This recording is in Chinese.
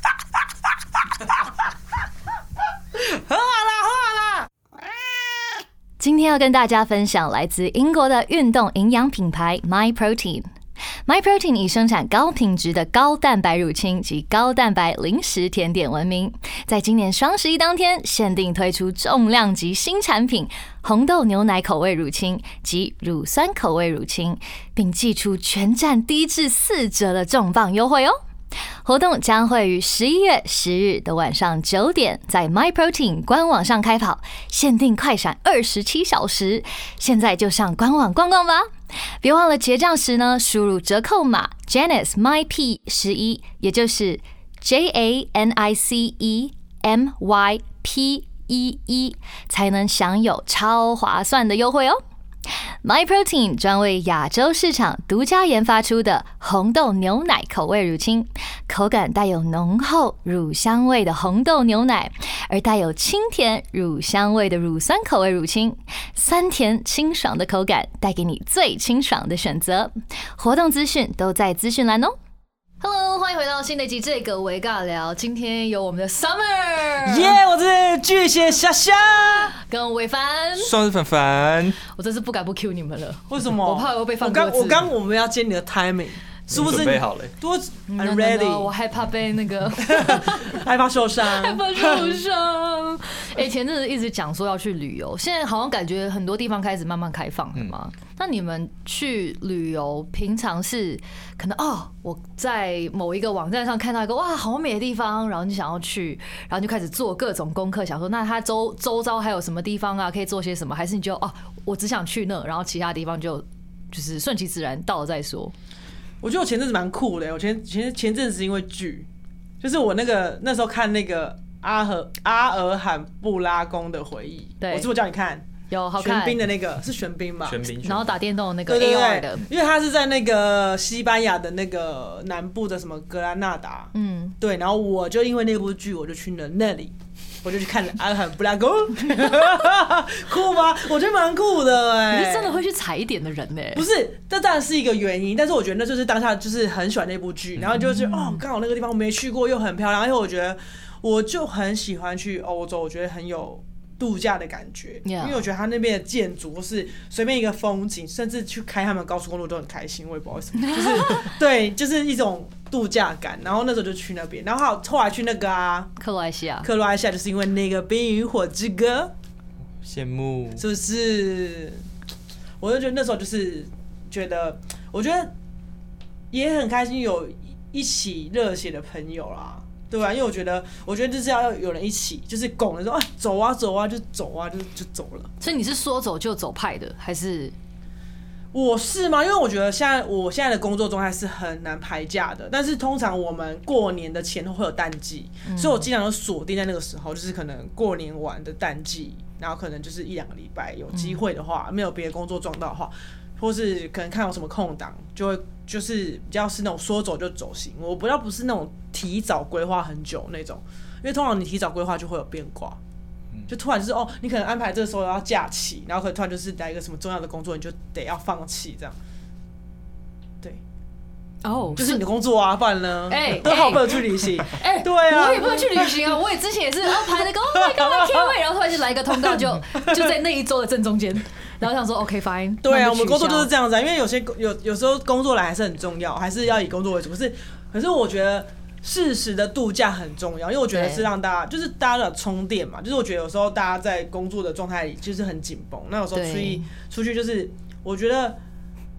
今天要跟大家分享来自英国的运动营养品牌 My Protein。My Protein 以生产高品质的高蛋白乳清及高蛋白零食甜点闻名，在今年双十一当天限定推出重量级新产品——红豆牛奶口味乳清及乳酸口味乳清，并寄出全站低至四折的重磅优惠哦！活动将会于十一月十日的晚上九点，在 My Protein 官网上开跑，限定快闪二十七小时。现在就上官网逛逛吧！别忘了结账时呢，输入折扣码 Janice My P 十一，也就是 J A N I C E M Y P 一一，才能享有超划算的优惠哦。My Protein 专为亚洲市场独家研发出的红豆牛奶口味乳清，口感带有浓厚乳香味的红豆牛奶，而带有清甜乳香味的乳酸口味乳清，酸甜清爽的口感带给你最清爽的选择。活动资讯都在资讯栏哦。Hello，欢迎回到新的一集这个维尬聊，今天有我们的 Summer 耶！我是巨蟹虾虾，跟伟凡，双日凡凡，我真是不敢不 Q 你们了。为什么？我怕我被放我刚鸽子我刚我们要接你的 timing，是不是准你备好了？多 No, no, I'm no, 嗯我 ready，害怕被 那个害怕受伤。害怕受伤。哎、前阵子一直讲说要去旅游，现在好像感觉很多地方开始慢慢开放了嘛。嗯那你们去旅游，平常是可能哦，我在某一个网站上看到一个哇好美的地方，然后你想要去，然后就开始做各种功课，想说那它周周遭还有什么地方啊，可以做些什么？还是你就哦，我只想去那，然后其他地方就就是顺其自然到了再说。我觉得我前阵子蛮酷的，我前前前阵子因为剧，就是我那个那时候看那个阿和阿尔罕布拉宫的回忆，对我是不是叫你看？有好玄看，彬的那个是玄彬吧？玄彬，然后打电动的那个对对 AR 对的，，因为他是在那个西班牙的那个南部的什么格拉纳达，嗯，对，然后我就因为那部剧，我就去了那里，我就去看了《阿罕布拉宫》， 酷吗？我觉得蛮酷的哎、你是真的会去踩一点的人呢、欸不是，这当然是一个原因，但是我觉得那就是当下就是很喜欢那部剧，然后就是、哦，刚好那个地方我没去过，又很漂亮，而且我觉得我就很喜欢去欧洲，我觉得很有。度假的感觉 Yeah 因为我觉得它那边的建筑或是随便一个风景，甚至去开他们高速公路都很开心，我也不知道为什么，就是对，就是一种度假感。然后那时候就去那边，然后还有后来去那个啊，克罗埃西亚，克罗埃西亚，就是因为那个《冰与火之歌》，羡慕，是不是？我就觉得那时候就是觉得，我觉得也很开心有一起热血的朋友啦，对啊吧、因为我觉得，我觉得就是要有人一起，就是拱的时候，哎，走啊走啊，就走啊，就就走了。所以你是说走就走派的，还是我是吗？因为我觉得现在我现在的工作状态是很难排假的，但是通常我们过年的前后会有淡季，所以我经常都锁定在那个时候，就是可能过年完的淡季，然后可能就是一两个礼拜有机会的话，没有别的工作撞到的话，或是可能看有什么空档，就会就是比较是那种说走就走型，我比较不是那种提早规划很久那种，因为通常你提早规划就会有变卦。就突然就是哦，你可能安排这个时候要假期，然后可能突然就是来一个什么重要的工作，你就得要放弃这样。对，哦，就是你的工作啊，不然呢？哎都 好不能去旅 行。哎对啊我也不会去旅行啊，我也之前也是安排那个 Oh my God K 位，然后突然就来一个通告 就，就在那一周的正中间，然后想说 OK fine，对啊，那我就们取工作消就是这样子啊，因为有些有有时候工作来还是很重要，还是要以工作为主。可是可是我觉得适时的度假很重要，因为我觉得对是让大家就是大家的充电嘛，就是我觉得有时候大家在工作的状态里就是很紧绷，那有时候出对去出去就是我觉得